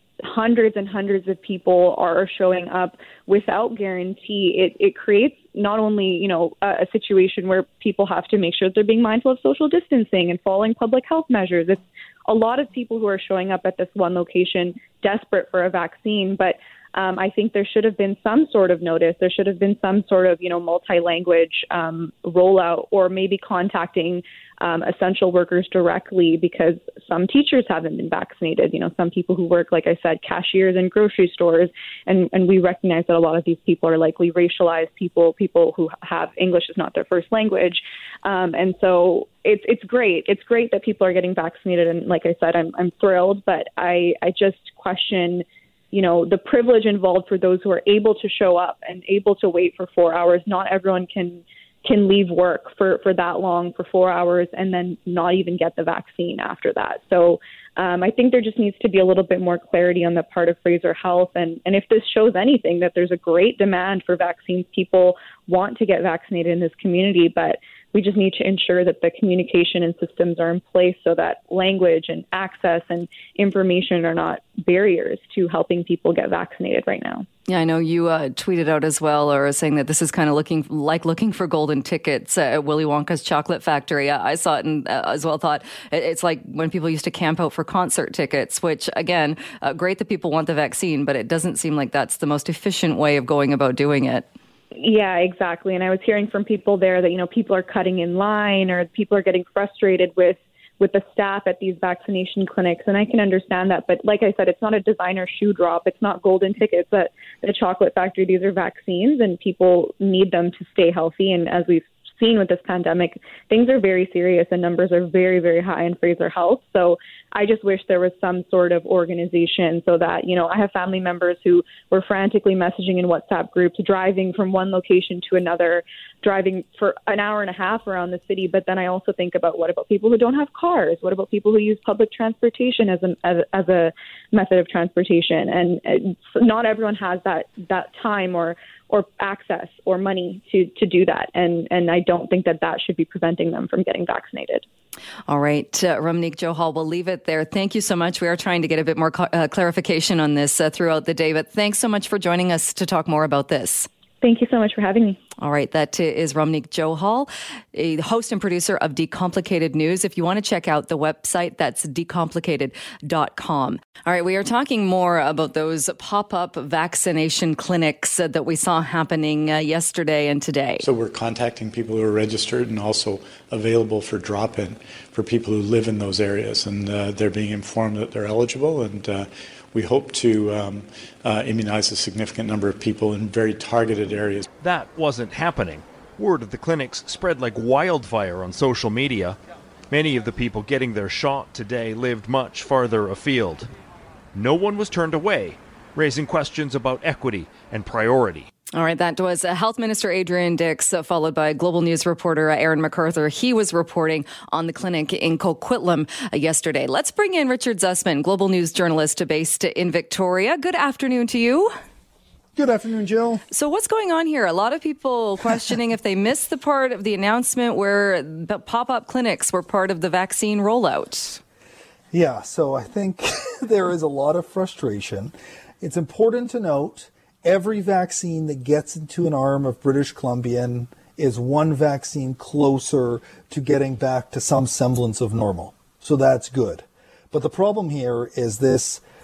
hundreds and hundreds of people are showing up without guarantee, it it creates not only you know a, a situation where people have to make sure that they're being mindful of social distancing and following public health measures. It's a lot of people who are showing up at this one location desperate for a vaccine, but um, I think there should have been some sort of notice. There should have been some sort of, you know, multi-language um, rollout, or maybe contacting um, essential workers directly because some teachers haven't been vaccinated. You know, some people who work, like I said, cashiers in grocery stores, and and we recognize that a lot of these people are likely racialized people, people who have English as not their first language, um, and so it's it's great. It's great that people are getting vaccinated, and like I said, I'm I'm thrilled, but I I just question you know the privilege involved for those who are able to show up and able to wait for four hours. Not everyone can can leave work for for that long for four hours and then not even get the vaccine after that. So um, I think there just needs to be a little bit more clarity on the part of Fraser Health. And and if this shows anything that there's a great demand for vaccines people want to get vaccinated in this community but we just need to ensure that the communication and systems are in place so that language and access and information are not barriers to helping people get vaccinated right now. Yeah, I know you uh, tweeted out as well, or saying that this is kind of looking like looking for golden tickets at Willy Wonka's chocolate factory. I saw it and uh, as well thought it's like when people used to camp out for concert tickets, which again, uh, great that people want the vaccine, but it doesn't seem like that's the most efficient way of going about doing it. Yeah, exactly. And I was hearing from people there that you know people are cutting in line or people are getting frustrated with with the staff at these vaccination clinics. And I can understand that. But like I said it's not a designer shoe drop. It's not golden tickets at the chocolate factory. These are vaccines and people need them to stay healthy. And as we've seen with this pandemic, things are very serious and numbers are very, very high in Fraser Health. So I just wish there was some sort of organization so that, you know, I have family members who were frantically messaging in WhatsApp groups, driving from one location to another, driving for an hour and a half around the city. But then I also think about what about people who don't have cars? What about people who use public transportation as a, as, as a method of transportation? And, and not everyone has that, that time or, or access or money to to do that and and I don't think that that should be preventing them from getting vaccinated. All right, uh, Rumneek Johal, we'll leave it there. Thank you so much. We are trying to get a bit more uh, clarification on this uh, throughout the day, but thanks so much for joining us to talk more about this. Thank you so much for having me. All right, that is Rumneek Johal, a host and producer of Decomplicated News. If you want to check out the website, that's decomplicated.com. All right, we are talking more about those pop up vaccination clinics that we saw happening uh, yesterday and today. So we're contacting people who are registered and also available for drop in for people who live in those areas. And uh, they're being informed that they're eligible and uh, we hope to um, uh, immunize a significant number of people in very targeted areas. That wasn't happening. Word of the clinics spread like wildfire on social media. Many of the people getting their shot today lived much farther afield. No one was turned away, raising questions about equity and priority. All right, that was uh, Health Minister Adrian Dix, uh, followed by Global News reporter uh, Aaron McArthur. He was reporting on the clinic in Coquitlam yesterday. Let's bring in Richard Zussman, Global News journalist based in Victoria. Good afternoon to you. Good afternoon, Jill. So, what's going on here? A lot of people questioning if they missed the part of the announcement where the pop up clinics were part of the vaccine rollout. Yeah, so I think there is a lot of frustration. It's important to note every vaccine that gets into an arm of British Columbian is one vaccine closer to getting back to some semblance of normal. So that's good. But the problem here is this